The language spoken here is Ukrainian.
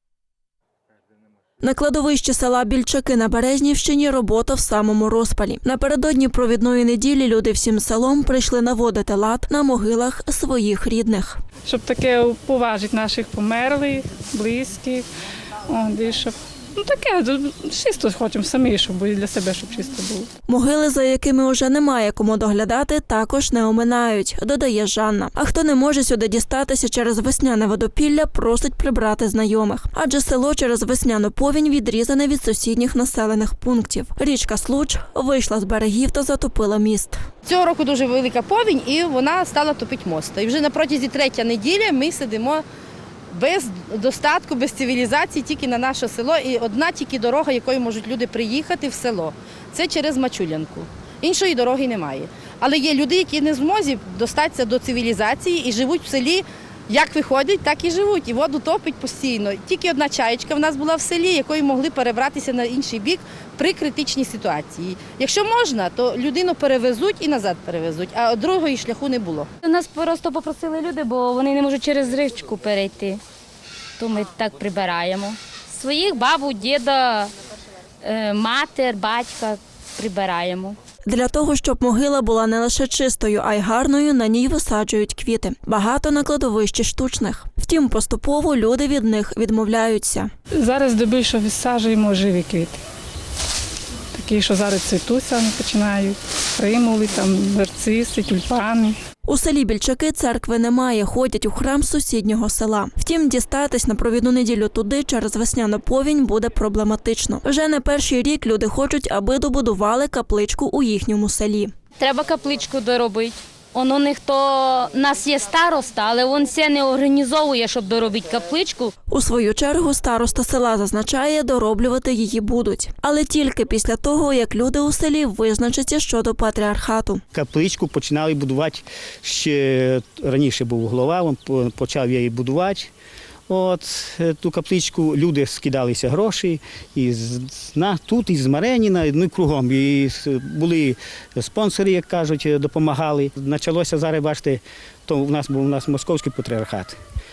На кладовищі села Більчаки на Березнівщині робота в самому розпалі. Напередодні провідної неділі люди всім селом прийшли наводити лад на могилах своїх рідних. щоб таке поважити наших померлих, близьких. Щоб, ну таке, чисто хочемо самі, щоб і для себе, щоб чисто було. Могили, за якими уже немає кому доглядати, також не оминають, додає Жанна. А хто не може сюди дістатися через весняне водопілля, просить прибрати знайомих. Адже село через весняну повінь відрізане від сусідніх населених пунктів. Річка Случ вийшла з берегів та затопила міст. Цього року дуже велика повінь, і вона стала топити мост. І вже на протязі третя неділя ми сидимо без достатку, без цивілізації, тільки на наше село. І одна тільки дорога, якою можуть люди приїхати в село. Це через Мачулянку. Іншої дороги немає. Але є люди, які не в змозі достатися до цивілізації і живуть в селі. Як виходять, так і живуть. І воду топить постійно. Тільки одна чаєчка в нас була в селі, якою могли перебратися на інший бік при критичній ситуації. Якщо можна, то людину перевезуть і назад перевезуть, а другої шляху не було. Нас просто попросили люди, бо вони не можуть через річку перейти. То ми так прибираємо. Своїх бабу, діда, е, матір, батька прибираємо. Для того, щоб могила була не лише чистою, а й гарною, на ній висаджують квіти. Багато на кладовищі штучних. Втім, поступово люди від них відмовляються. Зараз здебільшого висаджуємо живі квіти. Такі, що зараз цвітуться, починають. Примули, там, нарциси, тюльпани. У селі Більчаки церкви немає, ходять у храм сусіднього села. Втім, дістатись на провідну неділю туди через весняну повінь буде проблематично. Вже не перший рік люди хочуть, аби добудували капличку у їхньому селі. Треба капличку доробити. Воно ніхто у нас є староста, але він все не організовує, щоб доробити капличку. У свою чергу староста села зазначає, дороблювати її будуть, але тільки після того, як люди у селі визначаться щодо патріархату. Капличку починали будувати ще раніше був голова, він почав її будувати. От е, ту капличку люди скидалися гроші і на, тут, і з Мареніна, ну і кругом. І були спонсори, як кажуть, е, допомагали. Почалося зараз, бачите, то у нас був у нас московський патріархат.